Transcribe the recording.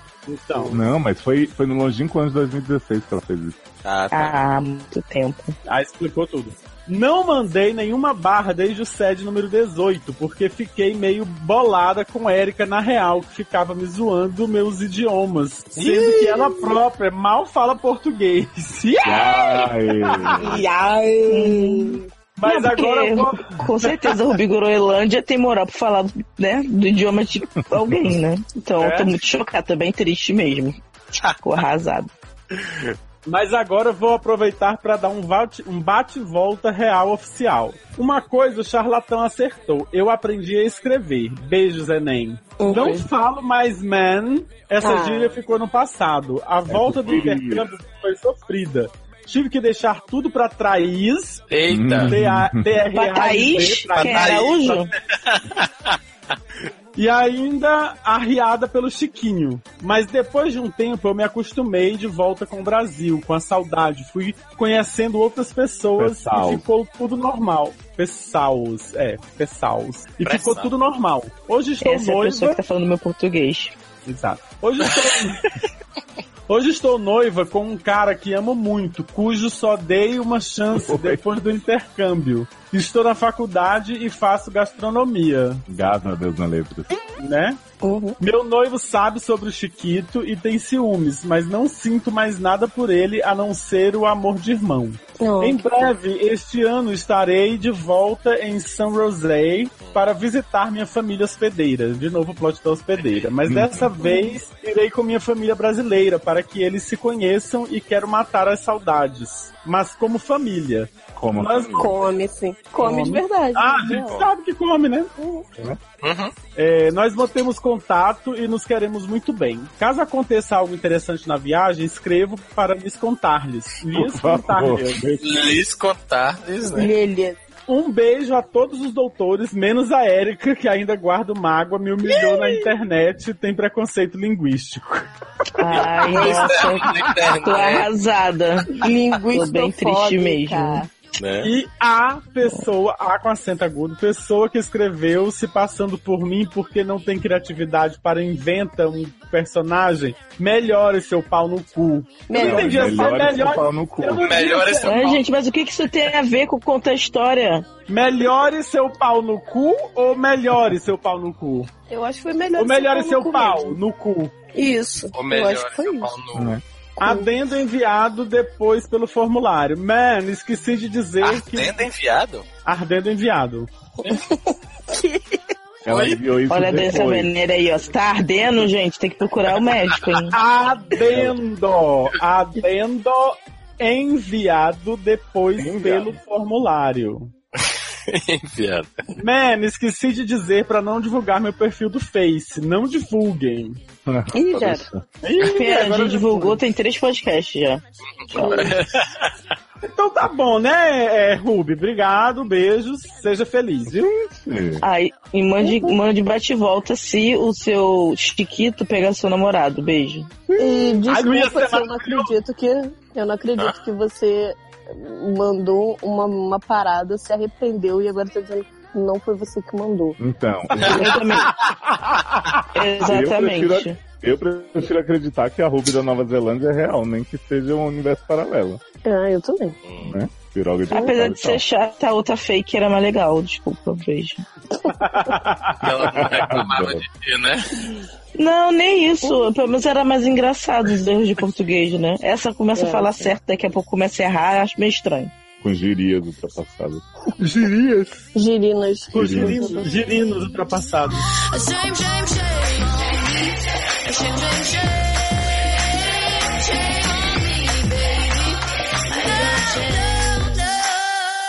Então, Não, mas foi, foi no longínquo ano de 2016 que ela fez isso. Ah, tá. Ah, há muito tempo. aí explicou tudo. Não mandei nenhuma barra desde o sede número 18, porque fiquei meio bolada com Érica na real, que ficava me zoando meus idiomas, sendo que ela própria mal fala português. Ai, E ai. Mas Não, porque agora eu vou... Com certeza, Rubi Groenlândia tem moral pra falar né, do idioma de alguém, né? Então, É. eu tô muito chocada, tô bem triste mesmo. Ficou arrasado. Mas agora eu vou aproveitar para dar um, valte- um bate-volta real oficial. Uma coisa o charlatão acertou. Eu aprendi a escrever. Beijos, Enem. Não falo mais man. Essa Ah. gíria ficou no passado. A volta do sofrida. intercâmbio foi sofrida. Tive que deixar tudo pra trás. Eita. Hum. Pra Thaís, T-R-A-I-Z. que é Thaís. Araújo, E ainda arriada pelo Chiquinho. Mas depois de um tempo eu me acostumei de volta com o Brasil, com a saudade. Fui conhecendo outras pessoas Pessoal. e ficou tudo normal. Pessoas, é, pessoas. E Pessoal. ficou tudo normal. Hoje estou essa é a pessoa noiva. que tá falando meu português. Exato. Hoje estou. Hoje estou noiva com um cara que amo muito, cujo só dei uma chance Oi. depois do intercâmbio. Estou na faculdade e faço gastronomia, gás, meu Deus, na letra. né? Uhum. Meu noivo sabe sobre o Chiquito e tem ciúmes, mas não sinto mais nada por ele a não ser o amor de irmão. Não. Em breve, este ano, estarei de volta em São José para visitar minha família hospedeira. De novo, o plot da hospedeira. Mas dessa vez, irei com minha família brasileira para que eles se conheçam e quero matar as saudades. Mas como família. Como Nós assim? Come, sim. Come, de verdade. Ah, a gente sabe que come, né? Uhum. É, nós mantemos contato e nos queremos muito bem. Caso aconteça algo interessante na viagem, escrevo para lhes contar-lhes. Por Lhes favor. contar-lhes. Lhes contar, diz, né? Lelê. Um beijo a todos os doutores, menos a Érica, que ainda guarda mágoa, me humilhou na internet e tem preconceito linguístico. Ai, nossa, Na tô internet. arrasada. Tô bem triste mesmo. É. né? E a pessoa, a com acento agudo, pessoa que escreveu se passando por mim porque não tem criatividade para inventa um personagem, melhore seu pau no cu. Melhor. Eu não entendi, eu falei Melhor melhor- esse pau no cu. eu não entendi, Melhor esse É, pau. gente, mas o que que isso tem a ver com contar história? Melhore seu pau no cu ou melhore seu pau no cu? Eu acho que foi melhor. Ou melhore ser é seu no pau cu no cu. mesmo. Isso. Ou eu acho melhor, que foi seu isso. pau no. Adendo enviado depois pelo formulário. Man, esqueci de dizer que. Ardendo enviado? Ardendo enviado. Ela enviou isso Olha dessa depois. maneira aí, ó. Se tá ardendo, gente, tem que procurar o médico, hein? Adendo. Adendo enviado depois Enviado. pelo formulário. enviado. Man, esqueci de dizer pra não divulgar meu perfil do Face. Não divulguem. Ih, já. Ih, Pera, a agora gente divulgou, tem três podcasts já. Então tá bom, né, é, Ruby? Obrigado, beijos, seja feliz, viu? Sim. Aí, e mande, mande bate-volta se o seu Chiquito pegar seu namorado. Beijo. E Ai, não ia desculpa ser Ah. se eu não maravilhoso. acredito que. Eu não acredito que você mandou uma, uma parada, se arrependeu e agora tá dizendo que não foi você que mandou. Então, Eu também. Exatamente. eu prefiro acreditar que a Ruby da Nova Zelândia é real, nem que seja um universo paralelo. Ah, eu também. Hum, Piroga de Apesar metal e de ser chata, a outra fake era mais legal. Desculpa, beijo. Ela não reclamava de ti, né? Não, nem isso. Pelo menos era mais engraçado os erros de português, né? Essa começa a falar certo, daqui a pouco começa a errar, eu acho meio estranho. tal. Com girias ultrapassadas. Girinas. Os girinos, girinos ultrapassados. Shame, shame, shame on me. Shame, shame, shame. Shame on me, baby.